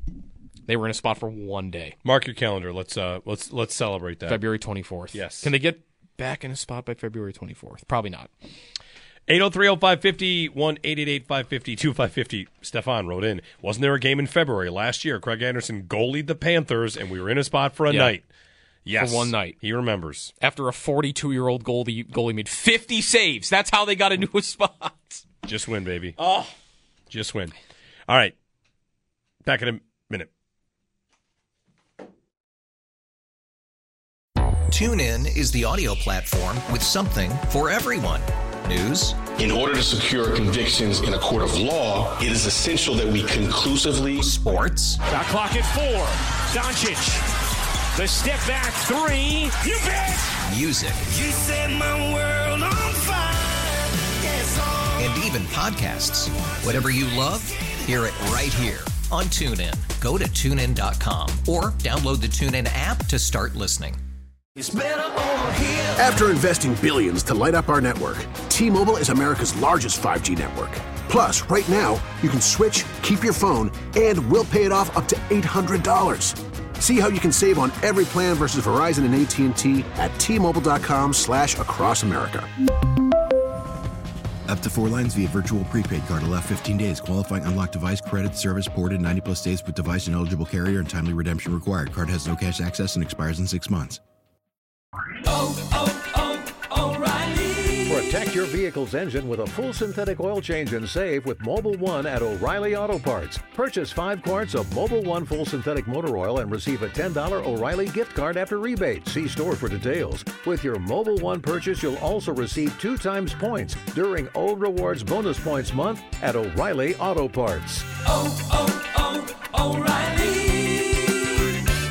They were in a spot for one day. Mark your calendar. Let's uh let's let's celebrate that. February 24th. Yes. Can they get back in a spot by February 24th? Probably not. 803-0550, 1-888-550-2550. Stefan wrote in, wasn't there a game in February last year? Craig Anderson goalied the Panthers, and we were in a spot for a Yeah. night. Yes. For one night. He remembers. After a 42 year old goalie, goalie made 50 saves. That's how they got into a spot. Just win, baby. Oh. Just win. All right. Back in a minute. TuneIn is the audio platform with something for everyone. News, In order to secure convictions in a court of law, it is essential that we conclusively. Sports. The clock at four. Doncic. The step back three. You bet. music, You set my world on fire. Yes, oh. and even podcasts. Whatever you love, hear it right here on TuneIn. Go to tunein.com or download the TuneIn app to start listening. It's better over here. After investing billions to light up our network, T-Mobile is America's largest 5G network. Plus, right now, you can switch, keep your phone, and we'll pay it off up to $800. See how you can save on every plan versus Verizon and AT&T at tmobile.com slash across America. Up to four lines via virtual prepaid card. Allow 15 days. Qualifying unlocked device credit service ported 90 plus days with device and eligible carrier and timely redemption required. Card has no cash access and expires in six months. Oh, Protect your vehicle's engine with a full synthetic oil change and save with Mobile One at O'Reilly Auto Parts. Purchase five quarts of Mobile One full synthetic motor oil and receive a $10 O'Reilly gift card after rebate. See store for details. With your Mobile One purchase, you'll also receive two times points during O Rewards Bonus Points Month at O'Reilly Auto Parts. Oh, oh,